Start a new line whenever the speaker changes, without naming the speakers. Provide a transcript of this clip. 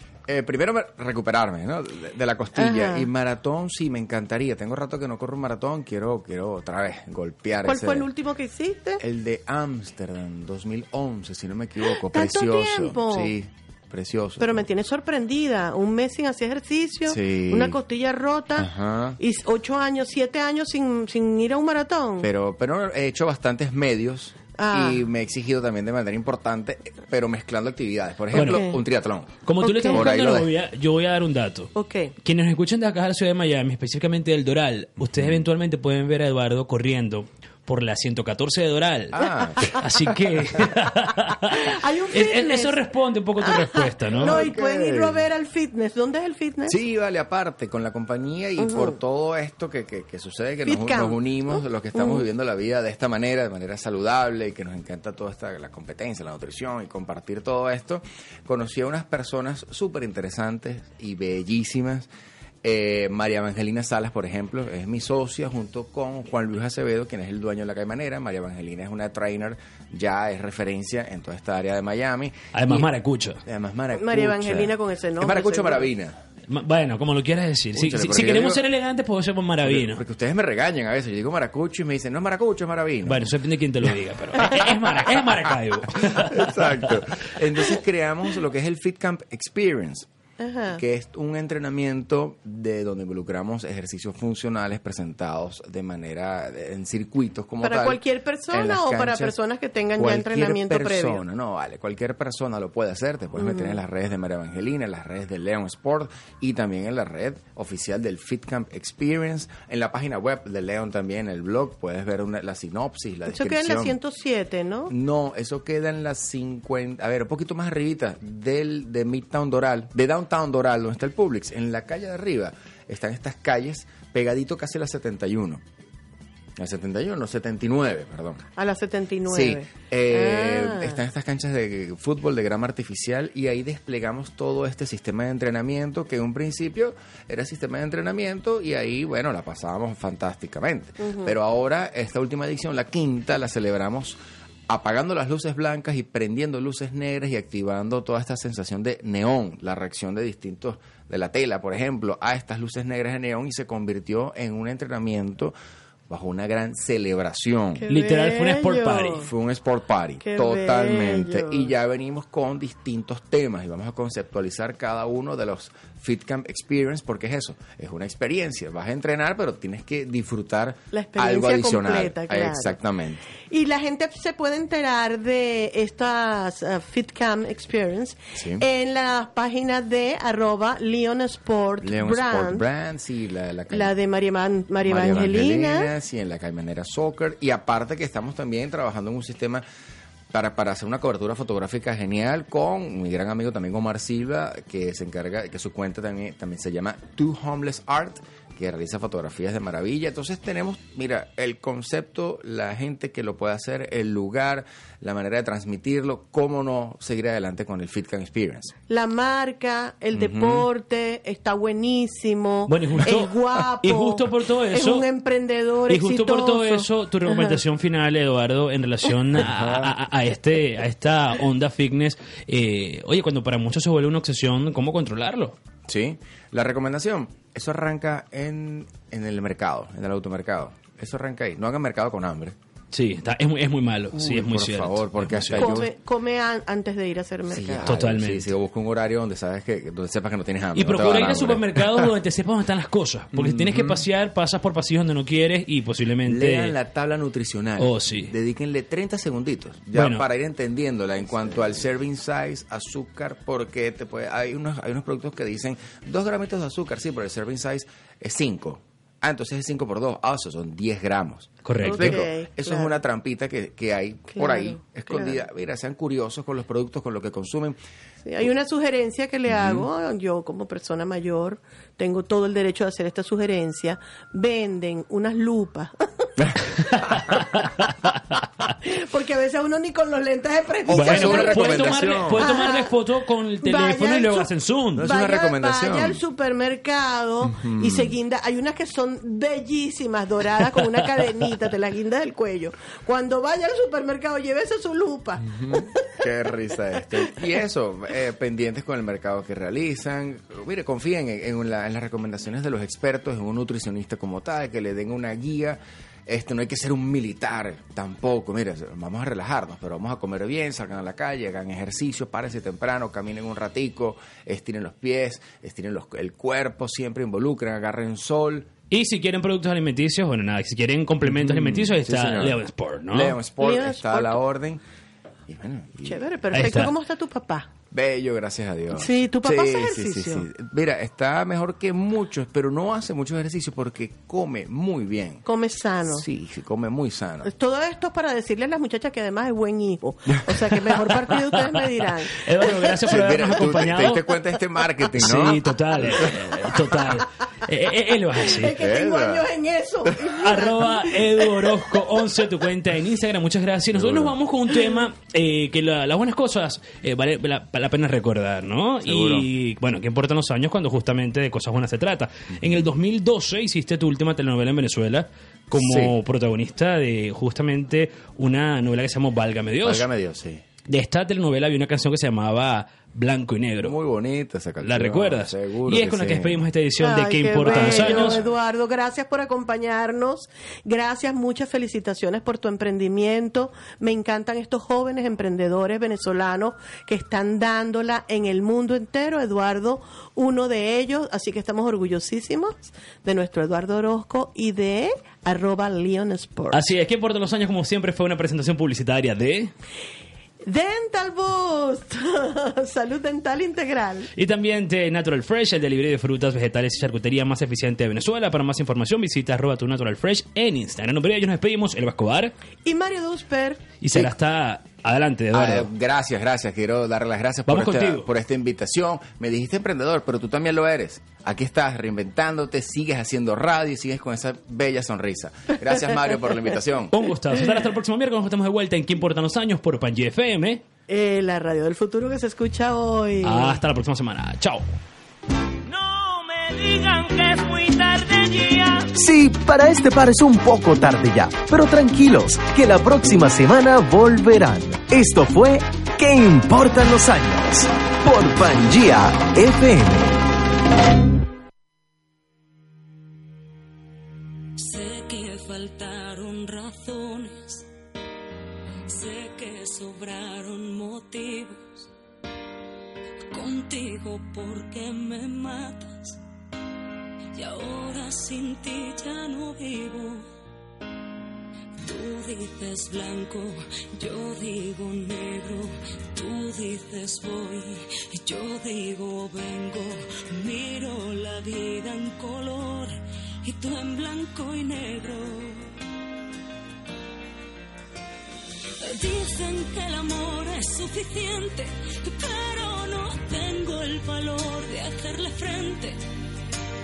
Eh, primero me- recuperarme ¿no? de, de la costilla
Ajá.
y maratón sí me encantaría tengo rato que no corro un maratón quiero quiero otra vez golpear
¿Cuál
ese-
fue el último que hiciste?
el de Ámsterdam 2011 si no me equivoco
¿Tanto
precioso
tiempo?
sí precioso
Pero me tienes sorprendida. Un mes sin hacer ejercicio,
Sí.
una costilla rota
Ajá.
y ocho años, siete años sin, sin ir a un maratón.
pero pero he hecho bastantes medios
Ah.
y me he exigido también de manera importante pero mezclando actividades por ejemplo
Bueno.
un triatlón
Como tú le estás buscando la novia, yo voy a dar un dato.
Ok.
Quienes nos escuchan de acá de la ciudad de Miami, específicamente del Doral, ustedes eventualmente pueden ver a Eduardo corriendo por la 114 de Doral.
Ah.
Así que
Hay un
es- es-
fitness.
eso responde un poco a tu respuesta, ¿no?
No, y pueden irlo a ver al fitness. ¿Dónde es el fitness?
Sí, vale, aparte, con la compañía y por todo esto que, que, que sucede, que nos, nos unimos, los que estamos viviendo la vida de esta manera, de manera saludable y que nos encanta toda esta, la competencia, la nutrición y compartir todo esto, conocí a unas personas súper interesantes y bellísimas. Eh, María Evangelina Salas, por ejemplo, es mi socia junto con Juan Luis Acevedo, quien es el dueño de la Caimanera. María Evangelina es una trainer, ya es referencia en toda esta área de Miami.
Además,
Y-
maracucho.
Además, maracucha.
María Evangelina con ese nombre,
Es maracucho maravina.
Ma- Bueno, como lo quieras decir. Si, queremos
digo-
ser elegantes, podemos ser maravino.
Porque ustedes me regañan a veces. Yo digo maracucho y me dicen, no es maracucho, es maravino.
Bueno, eso depende de quién te lo diga, pero es, es Mara- es Maracaibo.
Exacto. Entonces creamos lo que es el Fit Camp Experience.
Ajá.
que es un entrenamiento de donde involucramos ejercicios funcionales presentados de manera en circuitos como
¿Para
tal,
cualquier
en
persona o para
canchas.
personas que tengan ya entrenamiento
persona,
previo?
No, vale, cualquier persona lo puede hacer. Te puedes meter en las redes de María Evangelina, en las redes de Leon Sport y también en la red oficial del Fit Camp Experience. En la página web de Leon también, el blog, puedes ver una- la sinopsis, la
Eso queda en
descripción.
la 107, ¿no?
No, eso queda en las 50, a ver, un poquito más arribita del de Midtown Doral, de Downtown Doral, donde está el Publix, en la calle de arriba, están estas calles pegadito casi a la 71. La 71, no, 79, perdón.
A la 79.
Sí, eh,
Ah.
están estas canchas de fútbol de grama artificial y ahí desplegamos todo este sistema de entrenamiento que en un principio era sistema de entrenamiento y ahí, bueno, la pasábamos fantásticamente. Pero ahora, esta última edición, la quinta, la celebramos apagando las luces blancas y prendiendo luces negras y activando toda esta sensación de neón, la reacción de distintos, de la tela, por ejemplo, a estas luces negras de neón y se convirtió en un entrenamiento bajo una gran celebración.
Qué Literal, fue un sport party.
Fue un sport party,
Qué
totalmente.
bello.
Y ya venimos con distintos temas y vamos a conceptualizar cada uno de los Fit Camp Experience, porque es eso, es una experiencia. Vas a entrenar, pero tienes que disfrutar
La experiencia
algo adicional.
completa, claro.
Exactamente.
Y la gente se puede enterar de estas uh, FitCam Experience
Sí.
en la página de arroba Leon Sport
Leon
Brand,
Sport Brand, sí, la, la,
la de María, Man- María
María
Evangelina.
sí, en la Caimanera Soccer. Y aparte que estamos también trabajando en un sistema para, para hacer una cobertura fotográfica genial con mi gran amigo también Omar Silva, que se encarga, que su cuenta también, también se llama Two Homeless Art, que realiza fotografías de maravilla. Entonces tenemos, mira, el concepto, la gente que lo puede hacer, el lugar, la manera de transmitirlo, cómo no seguir adelante con el FitCam Experience.
La marca, el deporte, está buenísimo,
Bueno, y justo-
es guapo,
y justo por todo
es
eso-
un emprendedor
Y justo por todo eso, tu recomendación final, Eduardo, en relación a, a- a este a esta onda fitness, eh, oye, cuando para muchos se vuelve una obsesión, ¿cómo controlarlo?
Sí, la recomendación, eso arranca en, en el mercado, en el automercado. Eso arranca ahí. No hagan mercado con hambre.
Sí, está- es, muy, es muy malo. sí, es muy
por
cierto.
favor, porque hasta yo-
Come, come an- antes de ir a hacer mercado.
Totalmente.
Sí, sí, busca un horario donde sabes que, donde sepas que no tienes hambre.
Y
no
procura
a
ir a supermercados donde te sepas dónde están las cosas. Porque tienes que pasear, pasas por pasillos donde no quieres y posiblemente...
Lean la tabla nutricional.
Oh, sí.
Dedíquenle 30 segunditos ya
Bueno.
para ir entendiéndola en cuanto al serving size, azúcar, porque te puede, hay, unos, hay unos productos que dicen 2 gramitos de azúcar, sí, pero el serving size es 5. Ah, entonces es 5 por 2. Ah, eso son 10 gramos.
Correcto.
Eso
claro.
es una trampita que, que hay por ahí, escondida.
claro.
Mira, sean curiosos con los productos, con lo que consumen.
Sí, hay una sugerencia que le hago, yo como persona mayor tengo todo el derecho de hacer esta sugerencia. Venden unas lupas. Porque a veces uno ni con los lentes de presbicia
Bueno,
puedes tomarle, puedes tomarle foto con el
Vaya
teléfono y luego hacen zoom.
No es una recomendación.
Vaya al supermercado y se guinda. Hay unas que son bellísimas, doradas, con una cadenita, te las guindas del cuello. Cuando vaya al supermercado, llévese su lupa.
Qué risa esto. Y eso, eh, pendientes con el mercado que realizan. Mire, confíen en, en la- en las recomendaciones de los expertos, en un nutricionista como tal, que le den una guía. Este, no hay que ser un militar tampoco. Mire, vamos a relajarnos, pero vamos a comer bien, salgan a la calle, hagan ejercicio, párense temprano, caminen un ratico, estiren los pies, estiren los- el cuerpo, siempre involucren, agarren sol.
Y si quieren productos alimenticios, bueno, nada, si quieren complementos alimenticios,
Sí,
está. Leon Sport, ¿no?
Leon Sport
Leon
está a la
Sport.
orden. Y bueno, y-
Chévere, perfecto.
está.
¿Cómo está tu papá?
Bello, gracias a Dios.
Sí, ¿tu papá hace
sí,
ejercicio?
sí, sí. Mira, está mejor que muchos, pero no hace mucho ejercicio porque come muy bien.
Come sano.
Sí, sí, come muy sano.
Todo esto es para decirle a las muchachas que además es buen hijo. O sea, que mejor partido ustedes me dirán.
Eduardo, gracias por
Mira,
habernos
te-
acompañado.
te diste cuenta de este marketing, ¿no?
Sí, total, eh, total. Eh, eh, él lo hace así.
Es que tengo años en eso.
Arroba Edu Orozco 11, tu cuenta en Instagram. Muchas gracias. Nosotros nos vamos con un tema eh, que la- las buenas cosas eh, vale la, pena recordar, ¿no?
Seguro.
Y bueno, ¿qué importan los años cuando justamente de cosas buenas se trata? En el 2012 hiciste tu última telenovela en Venezuela como
Sí.
protagonista de justamente una novela que se llamó Válgame Dios.
Válgame Dios, sí.
De esta telenovela había una canción que se llamaba Blanco y Negro.
Muy bonita esa canción.
¿La recuerdas?
Seguro
y es con la que
sí.
despedimos esta edición de
Ay,
¿Qué
qué
importan los años?
Eduardo, gracias por acompañarnos. Gracias, muchas felicitaciones por tu emprendimiento. Me encantan estos jóvenes emprendedores venezolanos que están dándola en el mundo entero. Eduardo, uno de ellos. Así que estamos orgullosísimos de nuestro Eduardo Orozco y de arroba Leon Sport.
Así es, ¿Qué importan los años? Como siempre fue una presentación publicitaria de...
Dental Boost. Salud dental integral.
Y también de Natural Fresh, el delivery de frutas, vegetales y charcutería más eficiente de Venezuela. Para más información visita arroba tu Natural Fresh en Instagram. En nombre de ellos nos despedimos, El Escobar.
Y Mario Dusper.
Y será hasta adelante, Eduardo.
Ah, gracias, gracias. Quiero darle las gracias por esta, por esta invitación. Me dijiste emprendedor, pero tú también lo eres. Aquí estás reinventándote, sigues haciendo radio y sigues con esa bella sonrisa. Gracias, Mario, por la invitación.
Un gustazo. Hasta el próximo miércoles. Nos estamos de vuelta en ¿Qué importan los años? por Panji FM.
Eh, la radio del futuro que se escucha hoy.
Hasta la próxima semana. Chao.
No
Sí, para este par es un poco tarde ya, pero tranquilos, que la próxima semana volverán. Esto fue ¿Qué importan los años? Por Pangía FM.
Sé que faltaron razones, sé que sobraron motivos. Contigo porque me matas y ahora sin ti ya no vivo. Tú dices blanco, yo digo negro, tú dices voy, yo digo vengo, miro la vida en color y tú en blanco y negro. Dicen que el amor es suficiente, pero no tengo el valor de hacerle frente.